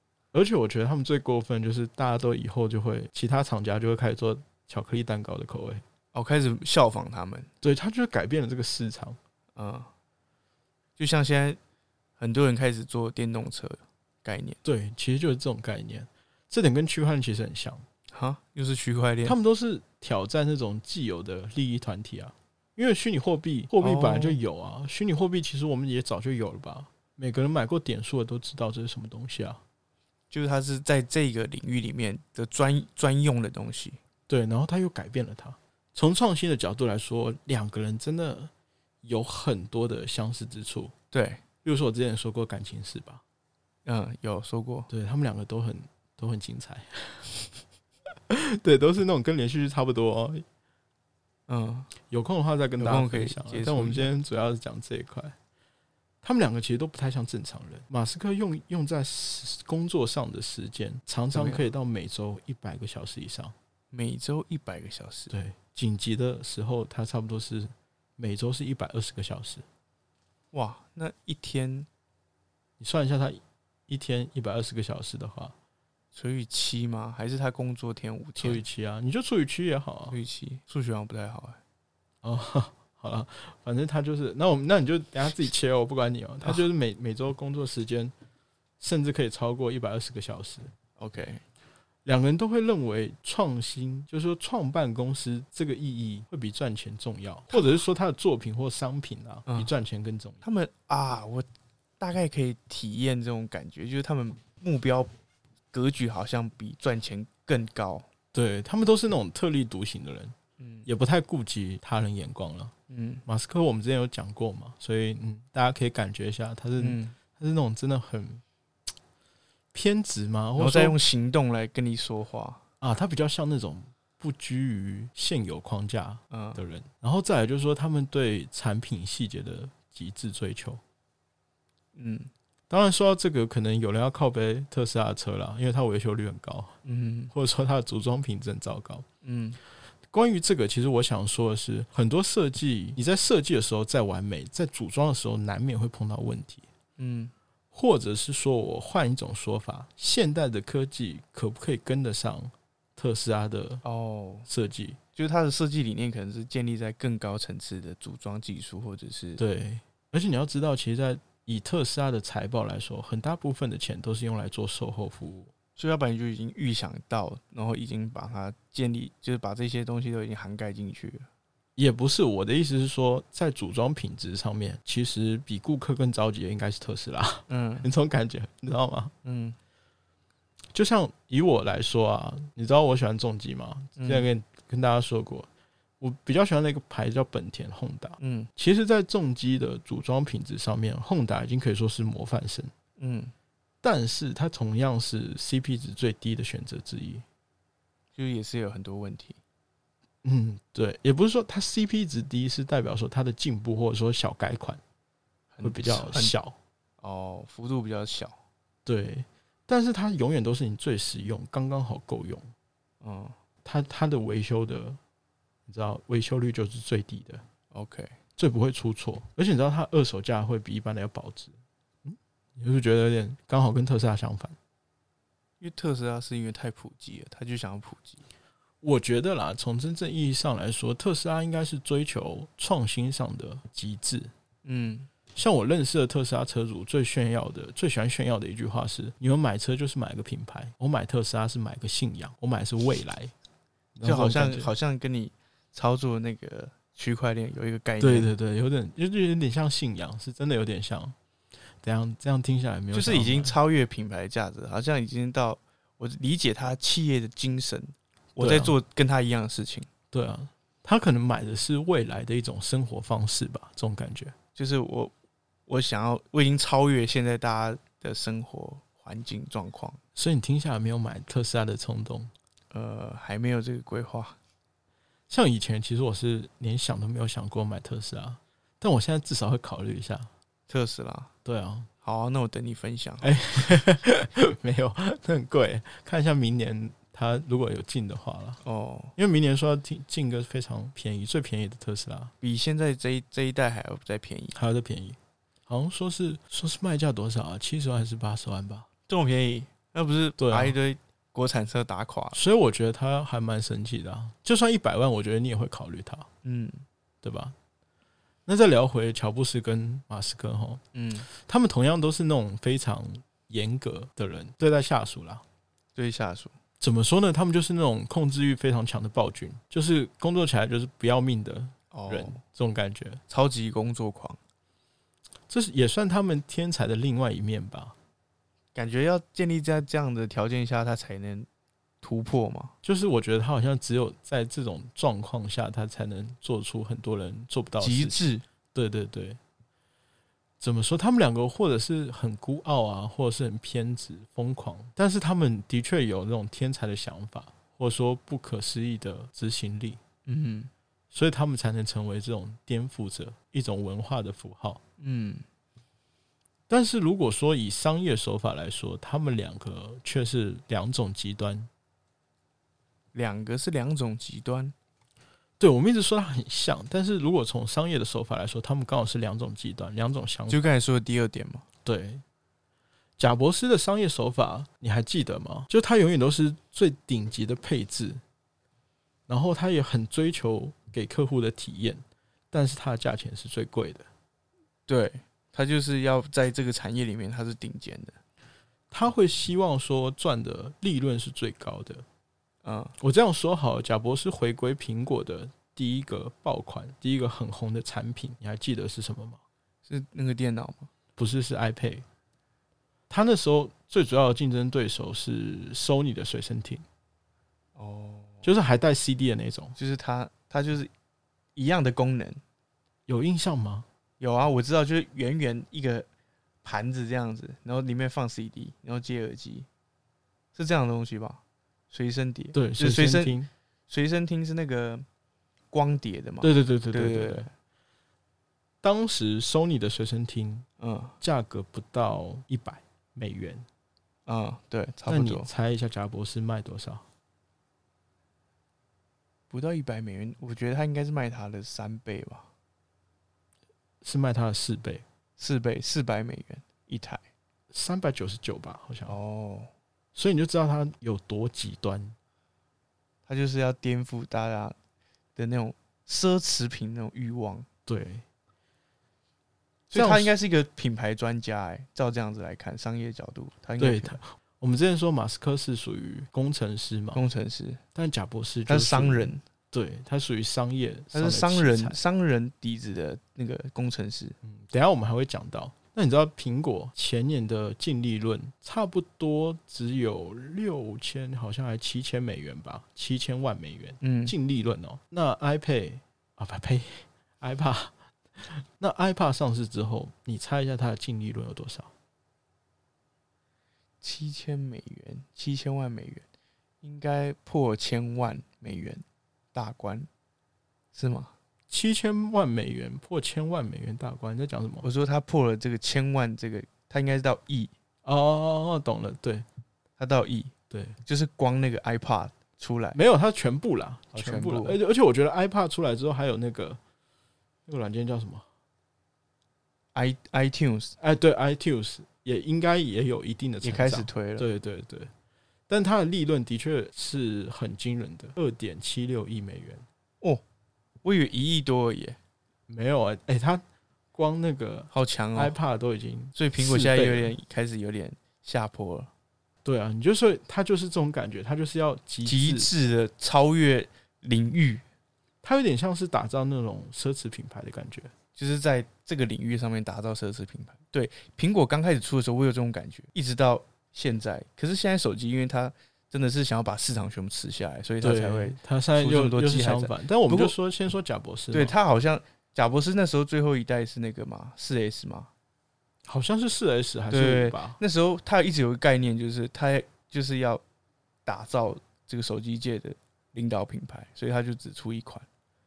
而且我觉得他们最过分就是大家都以后就会，其他厂家就会开始做巧克力蛋糕的口味，哦，开始效仿他们。对，他就改变了这个市场。嗯，就像现在很多人开始做电动车概念，对，其实就是这种概念，这点跟区块链其实很像，哈，又是区块链他。们都是挑战那种既有的利益团体啊。因为虚拟货币，货币本来就有啊，虚拟货币其实我们也早就有了吧，每个人买过点数的都知道这是什么东西啊。就是它是在这个领域里面的专专用的东西。对，然后他又改变了他。从创新的角度来说，两个人真的有很多的相似之处。对，比如说我之前说过感情事吧，嗯，有说过，对他们两个都很都很精彩， 对，都是那种跟连续剧差不多哦、嗯，有空的话再跟大有家空可以分享啊接触一。下但我们今天主要是讲这一块。他们两个其实都不太像正常人。马斯克用用在实工作上的时间，常怎么常样可以到每周一百个小时以上。每周一百个小时，对，紧急的时候，他差不多是每周是一百二十个小时。哇，那一天你算一下，他一天一百二十个小时的话，除以七吗？还是他工作天五除以天？七啊，你就除以七也好啊除。以七，数学好像不太好哎、哦，好了，反正他就是，那我们那你就等下自己切哦，我不管你哦。他就是每每周工作时间，甚至可以超过一百二十个小时。 OK，两个人都会认为创新，就是说创办公司这个意义会比赚钱重要，或者是说他的作品或商品啊，嗯比赚钱更重要。他们啊，我大概可以体验这种感觉，就是他们目标格局好像比赚钱更高。对他们都是那种特立独行的人，嗯也不太顾及他人眼光了。嗯马斯克我们之前有讲过嘛，所以嗯，大家可以感觉一下，他是、嗯，他是那种真的很嘖偏执吗？然或后者再说用行动来跟你说话。啊，他比较像那种不拘于现有框架嗯，的人。然后再来就是说，他们对产品细节的极致追求。嗯当然，说到这个，可能有人要靠背特斯拉的车啦，因为它维修率很高， 嗯或者说它的组装品质很糟糕。嗯，关于这个，其实我想说的是，很多设计你在设计的时候再完美，在组装的时候难免会碰到问题。嗯，或者是说我换一种说法，现代的科技可不可以跟得上特斯拉的哦，设计？就是它的设计理念可能是建立在更高层次的组装技术，或者是对，而且你要知道，其实，在以特斯拉的财报来说，很大部分的钱都是用来做售后服务。所以它本来就已经预想到，然后已经把它建立，就是把这些东西都已经涵盖进去了。也不是我的意思是说，在组装品质上面，其实比顾客更着急的应该是特斯拉，嗯那种感觉，你知道吗？嗯就像以我来说啊，你知道我喜欢重机吗？之嗯前跟跟大家说过，我比较喜欢那个牌子叫本田 Honda。嗯其实，在重机的组装品质上面，Honda 已经可以说是模范生，嗯，但是它同样是 CP 值最低的选择之一。就也是有很多问题。嗯，对，也不是说它 CP 值低是代表说它的进步或者说小改款很会比较很小，哦，幅度比较小。对，但是它永远都是你最实用，刚刚好够用。嗯它它的维修的，你知道维修率就是最低的， ，OK，最不会出错。而且你知道它二手价会比一般的要保值，嗯，你是不是觉得有点刚好跟特斯拉相反？因为特斯拉是因为太普及了，他就想要普及。我觉得啦，从真正意义上来说，特斯拉应该是追求创新上的极致。嗯像我认识的特斯拉车主最炫耀的、最喜欢炫耀的一句话是：“你们买车就是买个品牌，我买特斯拉是买个信仰，我买的是未来。”就好像那种感觉好像跟你操作那个区块链有一个概念，对对对，有点就就有点像信仰，是真的有点像。怎样这样听下来没有就想法？是已经超越品牌价值，好像已经到我理解他企业的精神，我对在啊做跟他一样的事情，对啊，他可能买的是未来的一种生活方式吧，这种感觉。就是我我想要我已经超越现在大家的生活环境状况，所以你听下来没有买特斯拉的冲动？呃，还没有这个规划，像以前其实我是连想都没有想过买特斯拉，但我现在至少会考虑一下。特斯拉。对啊， 好啊、那我等你分享。哎没有，那很贵。看一下明年它如果有进的话啦，哦，因为明年说要进进个非常便宜、最便宜的特斯拉，比现在这一这一代还要再便宜，还要再便宜，好像说是说是卖价多少啊？七十万还是八十万吧？这么便宜，那不是对啊把一堆国产车打垮？所以我觉得它还蛮神奇的、啊。就算一百万，我觉得你也会考虑它，嗯对吧？那再聊回乔布斯跟马斯克哈，嗯，他们同样都是那种非常严格的人，对待下属啦。对下属，怎么说呢？他们就是那种控制欲非常强的暴君，就是工作起来就是不要命的哦，人，这种感觉。超级工作狂，这是也算他们天才的另外一面吧。感觉要建立在这样的条件下，他才能突破嘛。就是我觉得他好像只有在这种状况下，他才能做出很多人做不到的事极情。致，对对对，怎么说？他们两个或者是很孤傲啊，或者是很偏执、疯狂，但是他们的确有那种天才的想法，或者说不可思议的执行力，嗯所以他们才能成为这种颠覆者，一种文化的符号。嗯，但是如果说以商业手法来说，他们两个却是两种极端。两个是两种极端，对我们一直说它很像，但是如果从商业的手法来说，他们刚好是两种极端，两种想法。就刚才说的第二点嘛。对，贾伯斯的商业手法你还记得吗？就他永远都是最顶级的配置，然后他也很追求给客户的体验，但是他的价钱是最贵的。对，他就是要在这个产业里面，他是顶尖的。他会希望说赚的利润是最高的。嗯，我这样说好了，贾伯斯回归苹果的第一个爆款，第一个很红的产品，你还记得是什么吗？是那个电脑嘛？不是，是 iPad。他那时候最主要的竞争对手是 Sony 的随身听，哦，就是还带 CD 的那种。就是它，它就是一样的功能。有印象吗？有啊，我知道，就是圆圆一个盘子这样子，然后里面放 CD，然后接耳机，是这样的东西吧？随身碟，对，就是随随身身听。随身听是那个光碟的嘛？对对对对对对对对对。当时 Sony 的随身听嗯价格不到一百美元，嗯，对，差那不你多，猜一下贾博士卖多少？不到一百美元，我觉得它应该是卖它的三倍吧，是卖它的四倍，四倍，四百美元一台。三百九十九吧，好像。哦，所以你就知道它有多极端。它就是要颠覆大家的那种奢侈品那种欲望，对，这所以样他应该是一个品牌专家哎、照这样子来看，商业角度，他应该对他，我们之前说马斯克是属于工程师嘛，工程师，但贾博士他就是商属于，人，对他属于商业，他是业商奇才人商人底子的那个工程师，嗯，等一下我们还会讲到。那你知道苹果前年的净利润差不多只有六千，好像还七千美元吧，七千万美元嗯，净利润哦。那 iPad 啊，不呸，iPad，那 iPad 上市之后，你猜一下它的净利润有多少？七千美元，七千万美元，应该破千万美元大关，是吗？七千万美元破千万美元大关，你在讲什么？我说他破了这个千万，这个他应该是到亿，哦哦哦，懂了，对他到亿，对，就是光那个 iPad 出来，没有它全部啦，哎哦全部全啦。部而且而且我觉得 iPad 出来之后，还有那个那个软件叫什么？ i iTunes 哎，对，iTunes 也应该也有一定的成也长开始推了，对对对，但它的利润的确是很惊人的，二点七六亿美元。我以为一亿多而已，没有啊，哎、它光那个好强哦！ iPad 都已经、所以苹果现在四倍有了点开始有点下坡了，对啊，你就说它就是这种感觉，它就是要极极致，致的超越领域，它有点像是打造那种奢侈品牌的感觉。就是在这个领域上面打造奢侈品牌。对，苹果刚开始出的时候，我有这种感觉，一直到现在。可是现在手机，因为它真的是想要把市场全部吃下来，所以他对，才会他现在出这又么多又是季海相产反，但我们不就过说先说贾博士嘛，对他好像贾博士那时候最后一代是那个嘛四 S 嘛，好像是四 S 还是对五吧？那时候他一直有个概念，就是他就是要打造这个手机界的领导品牌，所以他就只出一款。